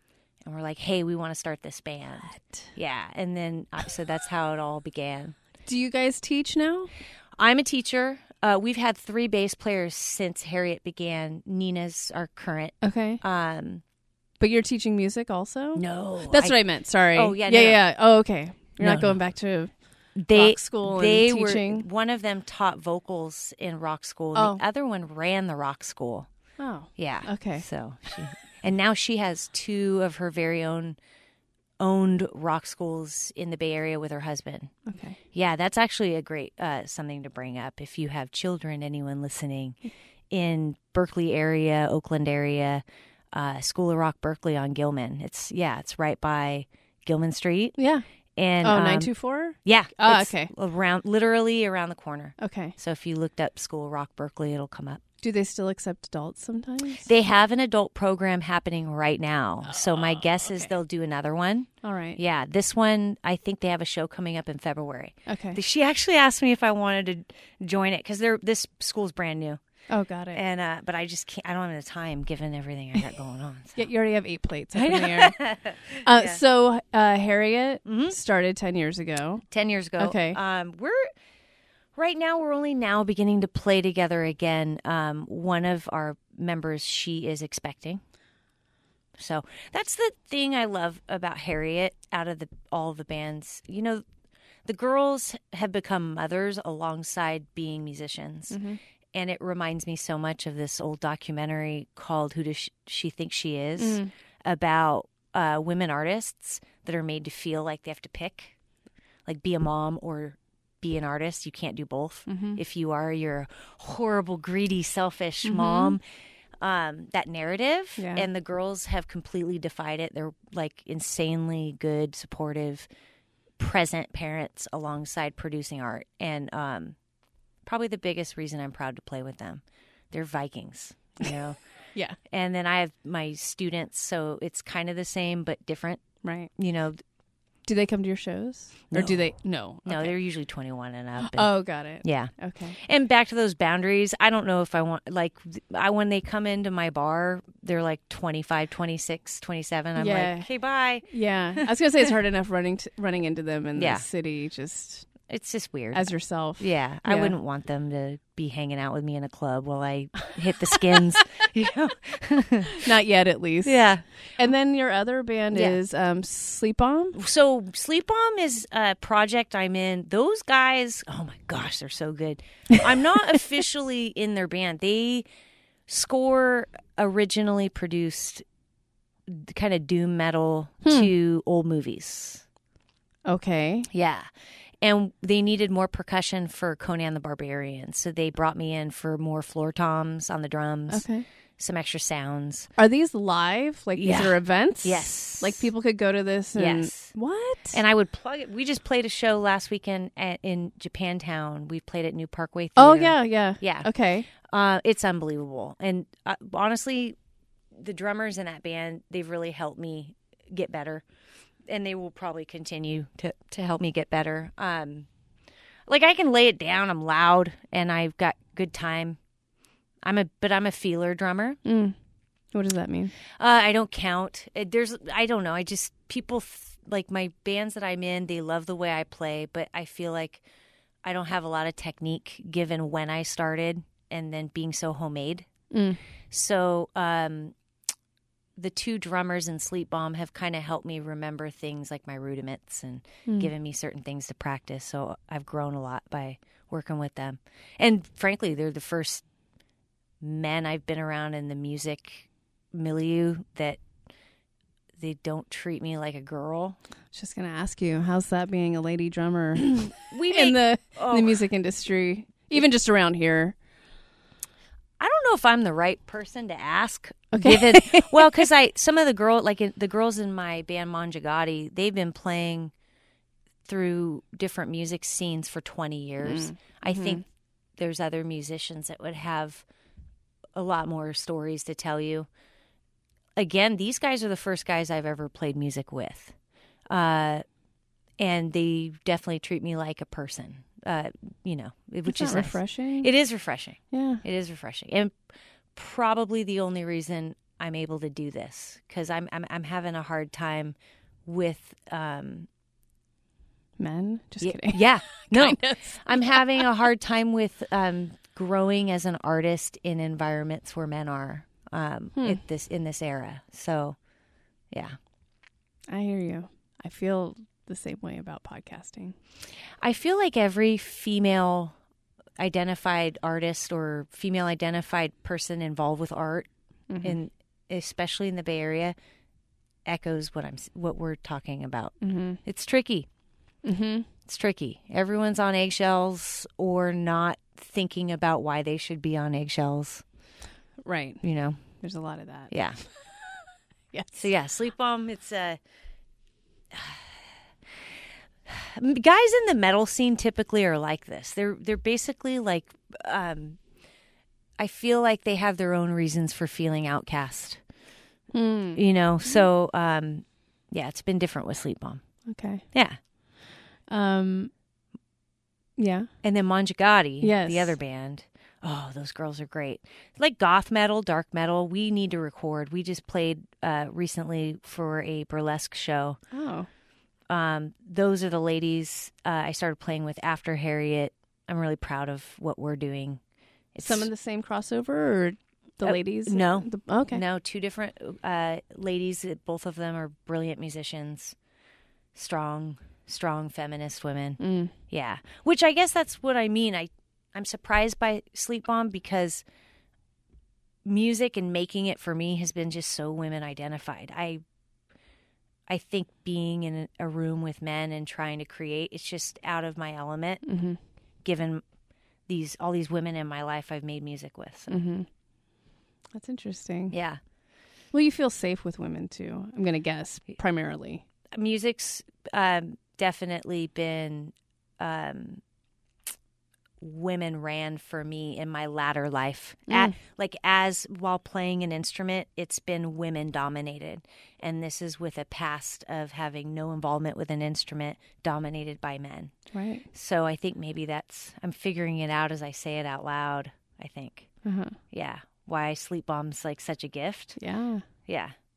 and we're like hey we want to start this band. Yeah and then uh, so that's how it all began. Do you guys teach now? i'm a teacher uh, we've had three bass players since harriet began nina's our current Okay. um But you're teaching music also? no That's what I meant. Sorry. Oh, yeah, Yeah, no, no. yeah. Oh, okay. You're No, not going no. back to they rock school and they teaching? were one of them taught vocals in rock school Oh. the other one ran the rock school Oh. Yeah. Okay. So she, and now she has two of her very own owned rock schools in the Bay Area with her husband. Okay. Yeah, that's actually a great uh, something to bring up if you have children. Anyone listening in Berkeley area, Oakland area, uh, School of Rock Berkeley on Gilman. It's yeah, it's right by Gilman Street. Yeah. And Oh, um, 924? yeah, Ah, it's okay. around literally around the corner. Okay. So if you looked up School of Rock Berkeley, it'll come up. Do they still accept adults sometimes? They have an adult program happening right now. so my guess is they'll do another one. All right. Yeah, this one, I think they have a show coming up in February. Okay. She actually asked me if I wanted to join it because they're this school's brand new, Oh, got it. and uh, but I just can't. I don't have the time given everything I got going on. so. Yeah, you already have eight plates up in the air. Uh, So uh, Harriet Mhm. started 10 years ago. Ten years ago. Okay. Um, we're right now. We're only now beginning to play together again. Um, one of our members, she is expecting. So that's the thing I love about Harriet. Out of the all the bands, you know, the girls have become mothers alongside being musicians, Mm-hmm. and it reminds me so much of this old documentary called "Who Does She, she Think She Is?" Mm-hmm. about uh, women artists that are made to feel like they have to pick, like be a mom or be an artist. You can't do both. Mm-hmm. If you are, you're horrible, greedy, selfish mom. Um, that narrative, Yeah. and the girls have completely defied it. They're like insanely good, supportive, present parents alongside producing art, and um, probably the biggest reason I'm proud to play with them. They're Vikings, you know. Yeah. and then I have my students, so it's kind of the same but different. Right. You know, Do they come to your shows? Or do they? No. no, Okay. they're usually 21 and up. and- Oh, got it. yeah. Okay. And back to those boundaries, I don't know if I want like I when they come into my bar, they're like 25, 26, 27. I'm Yeah. like, "Okay, bye." Yeah. I was going to say it's hard enough running to, running into them in Yeah. the city just It's just weird. as yourself. yeah, I Yeah. wouldn't want them to be hanging out with me in a club while I hit the skins. you know? Not yet, at least. Yeah. And then your other band Yeah. is um, Sleep Bomb. So Sleep Bomb is a project I'm in. Those guys, oh my gosh, they're so good. I'm not officially in their band. They score originally produced kind of doom metal to old movies. Okay. Yeah. And they needed more percussion for Conan the Barbarian. So they brought me in for more floor toms on the drums, Okay. some extra sounds. Are these live? Like Yeah. these are events? Yes. Like people could go to this and Yes. what? And I would plug it. We just played a show last weekend at, in Japantown. We played at New Parkway Theater. oh yeah, yeah. Yeah. Okay. Uh, it's unbelievable. And uh, honestly, the drummers in that band, they've really helped me get better. And they will probably continue to, to help me get better. Um, like I can lay it down. I'm loud and I've got good time. I'm a, but I'm a feeler drummer. Mm. What does that mean? Uh, I don't count. Uh, There's, I don't know. I just people th- like my bands that I'm in, they love the way I play, but I feel like I don't have a lot of technique given when I started and then being so homemade. Mm. So, um, the two drummers in Sleep Bomb have kind of helped me remember things like my rudiments and Mm. given me certain things to practice. So I've grown a lot by working with them. And frankly, they're the first men I've been around in the music milieu that they don't treat me like a girl. Just gonna ask you, how's that being a lady drummer We in the Oh. in the music industry, even just around here? I don't know if I'm the right person to ask. Okay. Given, well, because I some of the girl like in- the girls in my band Monjagati, they've been playing through different music scenes for 20 years. I think there's other musicians that would have a lot more stories to tell you. Again, these guys are the first guys I've ever played music with. Uh, and they definitely treat me like a person. Uh, you know, which is nice. refreshing. It is refreshing. yeah. It is refreshing, and probably the only reason I'm able to do this because I'm, I'm I'm having a hard time with um Men. Just y- kidding. yeah no I'm having a hard time with um growing as an artist in environments where men are um Hmm. at this in this era. So yeah, I hear you. I feel the same way about podcasting. I feel like every female identified artist or female identified person involved with art Mhm. in especially in the Bay Area echoes what I'm what we're talking about. Mm-hmm. It's tricky. Mm-hmm. It's tricky. Everyone's on eggshells or not thinking about why they should be on eggshells, Right. you know. There's a lot of that. Yeah. Yes. So yeah, sleep bomb. It's uh, guys in the metal scene typically are like this. They're they're basically like um, I feel like they have their own reasons for feeling outcast. Hmm. You know, so um, yeah, it's been different with sleep bomb. Okay. Yeah, Um. Yeah. and then Monjagati, Yes. the other band. Oh, those girls are great. Like goth metal, dark metal. We need to record. We just played uh, recently for a burlesque show. Oh. Um, those are the ladies uh, I started playing with after Harriet. I'm really proud of what we're doing. It's Some of the same crossover, or the Uh, ladies? no. The, okay. no two different uh, ladies. Both of them are brilliant musicians, strong, strong feminist women. Mm. Yeah, which I guess that's what I mean. I I'm surprised by Sleep Bomb because music and making it for me has been just so women identified. I I think being in a room with men and trying to create it's just out of my element Mm-hmm. given these all these women in my life I've made music with. So, Mm-hmm. That's interesting. yeah. Well, you feel safe with women too. I'm gonna guess primarily. Music's um, definitely been um, women ran for me in my latter life. At, like as while playing an instrument, it's been women dominated, and this is with a past of having no involvement with an instrument dominated by men. Right. So I think maybe that's I'm figuring it out as I say it out loud. I think, Uh-huh. yeah, why sleep bombs like such a gift. Yeah. Yeah,